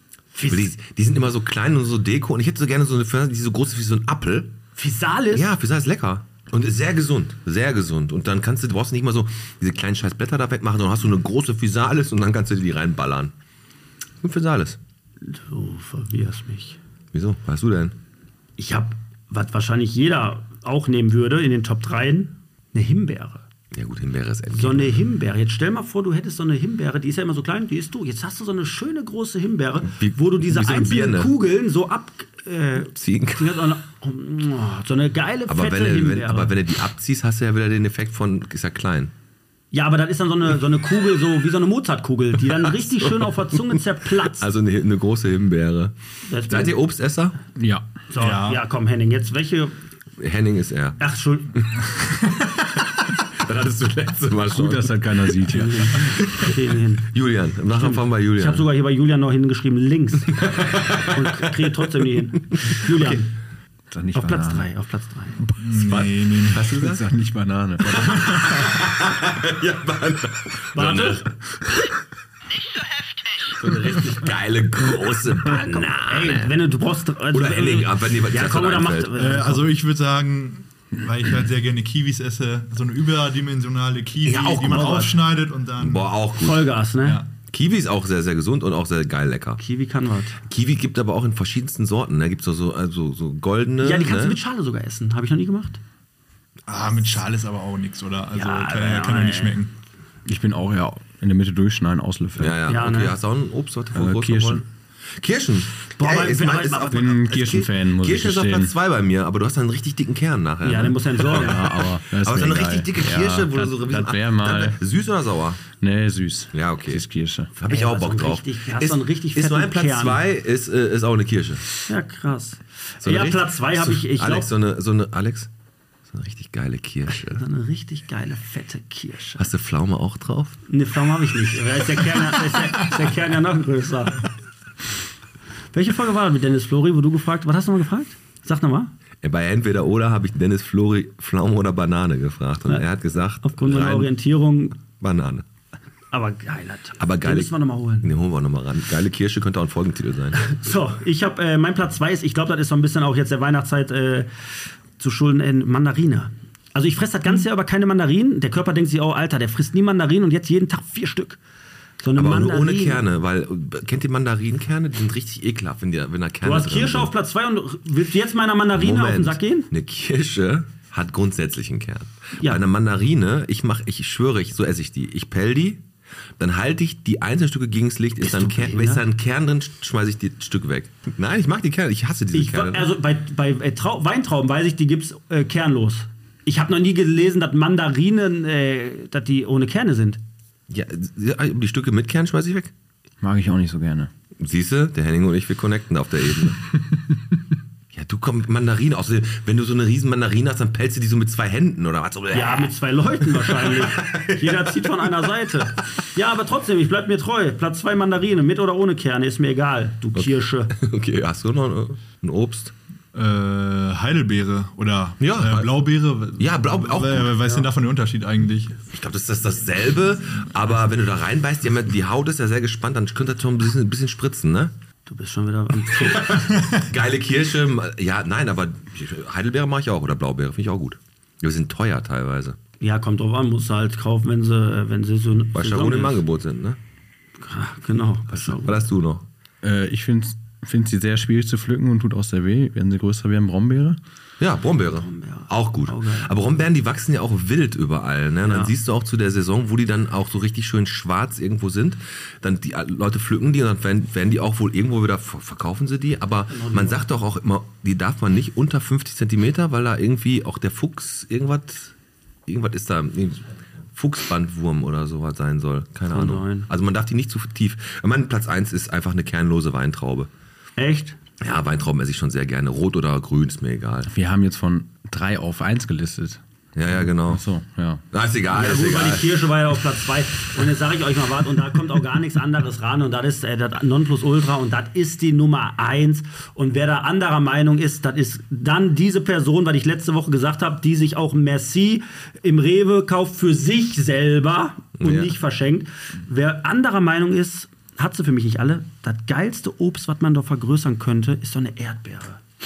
Phys- Die, die sind immer so klein und so Deko und ich hätte so gerne so eine Physalis, die so groß ist wie so ein Apfel. Physalis? Ja, Physalis ist lecker. Und ist sehr gesund, sehr gesund. Und dann kannst du, du brauchst nicht mal so diese kleinen scheiß Blätter da wegmachen, sondern hast du eine große Physalis und dann kannst du die reinballern. Und Physalis. Du verwirrst mich. Wieso? Weißt du denn? Ich habe, was wahrscheinlich jeder auch nehmen würde in den Top 3, eine Himbeere. Ja gut, Himbeere ist endlich. So eine Himbeere. Jetzt stell mal vor, du hättest so eine Himbeere, die ist ja immer so klein, die ist du. Jetzt hast du so eine schöne große Himbeere, Wie- wo du diese wie so eine einzelnen Birne. Kugeln so ab. Äh, Ziehen kann. die hat so eine- oh, so eine geile, Aber fette wenn, du, wenn, Himbeere. aber wenn du die abziehst, hast du ja wieder den Effekt von, ist ja klein. ja, aber das ist dann so eine, so eine Kugel, so wie so eine Mozartkugel, die dann richtig schön auf der Zunge zerplatzt. Also eine, eine große Himbeere. Das- Seid ihr Obstesser? Ja. so, ja. komm, Henning, jetzt welche. Henning ist er. Ach, Entschuldigung. Das hattest du letzte Mal schon. Gut, dass das keiner sieht hier. Hin. Julian, im Nachhinein fahren wir Ich habe Julian. sogar hier bei Julian noch hingeschrieben, links. Und kriege trotzdem nie hin. Julian, Sag nicht auf Platz Banane. 3, auf Platz 3. Nee, nee, nee. Hast du gesagt? Sag nicht Banane. Warte. So eine richtig geile, große Banane. Ey, wenn du, du brauchst. Also, Oder Henning, aber wenn dir was Ja, das komm, dann oder macht. einfällt. Äh, also ich würde sagen, weil ich halt sehr gerne Kiwis esse, so eine überdimensionale Kiwi, Ja, auch die man gut. aufschneidet und dann. Boah, auch gut. Vollgas, ne? Ja. Kiwi ist auch sehr, sehr gesund und auch sehr geil lecker. Kiwi kann was. Kiwi gibt aber auch in verschiedensten Sorten. Da ne? gibt es so, also, so goldene. Ja, die kannst du ne? mit Schale sogar essen. Habe ich noch nie gemacht. Ah, mit Schale ist aber auch nichts, oder? Also Ja, kann, ja, kann ja nicht ey. schmecken. Ich bin auch ja in der Mitte durchschneiden, auslöffeln. Ja, ja. Ja, okay, ne? hast du auch ein Obstsorte Äh, groß Kirschen. geworden? Kirschen. Äh, Boah, aber- halt ist aber- mein- ist aber- auf- bin ein als Ki- Kirschenfan, muss ich Kirschen ist auf gestehen. Platz 2 bei mir, aber du hast dann einen richtig dicken Kern nachher. Ja, ne? den musst du entsorgen. Ja, aber das ist aber so mir eine egal. richtig dicke Ja, Kirsche, wo das, du so Das wäre dann mal. Süß oder sauer? Nee, süß. Ja, okay. Süß Kirsche. Hab ich Ey, auch aber so Bock ein drauf. richtig- hast ist, so einen richtig ist fetten mein Platz Kern. 2 ist, äh, ist auch eine Kirsche. Ja, krass. So eine ja, richtig- Platz 2 habe so- ich. Ich glaube, Alex, so so eine, so eine, Alex, so eine richtig geile Kirsche. eine richtig geile, fette Kirsche. Hast du Pflaume auch drauf? Ne, Pflaumen habe ich nicht. Da ist der Kern, ja- da ist der, ist der Kern ja noch größer. Welche Folge war das mit Dennis Flori, wo du gefragt Was hast du mal gefragt? Sag nochmal. Bei entweder oder habe ich Dennis Flori Pflaume oder Banane gefragt und Ja. er hat gesagt, Aufgrund meiner rein Orientierung. Banane. Aber geiler Tipp. Aber geile, Den müssen wir nochmal holen. Nee, holen wir nochmal ran. Geile Kirsche könnte auch ein Folgentitel sein. So, ich habe äh, mein Platz weiß. Ich glaube, das ist so ein bisschen auch jetzt der Weihnachtszeit äh, zu Schulden in Mandarine. Also ich fresse das ganze Jahr über keine Mandarinen. Der Körper denkt sich, oh Alter, der frisst nie Mandarinen und jetzt jeden Tag vier Stück. So eine Aber auch Mandarine. nur ohne Kerne, weil äh, kennt ihr Mandarinenkerne? Die sind richtig ekelhaft, wenn, die, wenn da Kerne Du hast drin Kirsche sind. auf Platz 2 und willst jetzt meiner Mandarine auf den Sack gehen? Eine Kirsche hat grundsätzlich einen Kern. Ja. Bei einer Mandarine, ich mach, ich schwöre, ich, so esse ich die. Ich pell die, dann halte ich die einzelnen Stücke gegen das Licht, ist da, ein du Kern, behindert? ist da ein Kern drin, schmeiße ich die Stücke weg. Nein, ich mag die Kerne, ich hasse diese Ich, Kerne. also bei, bei äh, Trau Weintrauben weiß ich, die gibt's äh, kernlos. Ich habe noch nie gelesen, dass Mandarinen, äh, dass die ohne Kerne sind. ja, die Stücke mit Kern schmeiße ich weg. Mag ich auch nicht so gerne. Siehst du, der Henning und ich, wir connecten auf der Ebene. ja, du kommst Mandarine. Außerdem, wenn du so eine riesen Mandarine hast, dann pellst du die so mit zwei Händen oder was? So, Ja, mit zwei Leuten wahrscheinlich. Jeder zieht von einer Seite. Ja, aber trotzdem, ich bleib mir treu. Platz zwei Mandarine, mit oder ohne Kerne, ist mir egal. Du Kirsche. Okay, hast du noch ein Obst? Äh, Heidelbeere oder Ja. äh, Blaubeere. Ja, Blau- auch Wer, wer weiß denn davon den Unterschied eigentlich? Ich glaube, das ist dasselbe, aber wenn du da reinbeißt, die, haben ja, die Haut ist ja sehr gespannt, dann könnte das schon ein bisschen, ein bisschen spritzen, ne? Du bist schon wieder am Geile Kirsche, ma- ja, nein, aber Heidelbeere mache ich auch oder Blaubeere, finde ich auch gut. Die sind teuer teilweise, Ja, kommt drauf an, musst du halt kaufen, wenn sie, äh, wenn sie so weil Saison Scharone im ist. Angebot sind, ne? Ah, Genau. Charon. Was hast du noch? Äh, ich finde find sie sehr schwierig zu pflücken und tut auch sehr weh, wenn sie größer werden, Brombeere. Ja, Brombeere. Auch gut. Aber Brombeeren, die wachsen ja auch wild überall. Ne? Dann siehst du auch zu der Saison, wo die dann auch so richtig schön schwarz irgendwo sind. Dann die äh, Leute pflücken die und dann werden, werden die auch wohl irgendwo wieder, ver- verkaufen sie Genau, die. Aber man sagt doch auch immer, die darf man nicht unter 50 Zentimeter, weil da irgendwie auch der Fuchs irgendwas, irgendwas ist da. irgend- Fuchsbandwurm oder sowas sein soll. Keine Kann Ahnung. sein. Also man darf die nicht zu tief. Mein Platz 1 ist einfach eine kernlose Weintraube. Echt? Ja, Weintrauben esse ich schon sehr gerne. Rot oder grün, ist mir egal. Wir haben jetzt von 3 auf 1 gelistet. Ja, ja, genau. Achso, ja. Na, ist egal, Ja, ist gut, weil die egal. Kirsche war ja auf Platz 2. Und jetzt sage ich euch mal was, und da kommt auch gar nichts anderes ran. Und das ist äh, das Nonplusultra und das ist die Nummer 1. Und wer da anderer Meinung ist, das ist dann diese Person, weil ich letzte Woche gesagt habe, die sich auch Merci im Rewe kauft für sich selber und Ja. nicht verschenkt. Wer anderer Meinung ist, hat sie für mich nicht alle. Das geilste Obst, was man doch vergrößern könnte, ist so eine Erdbeere.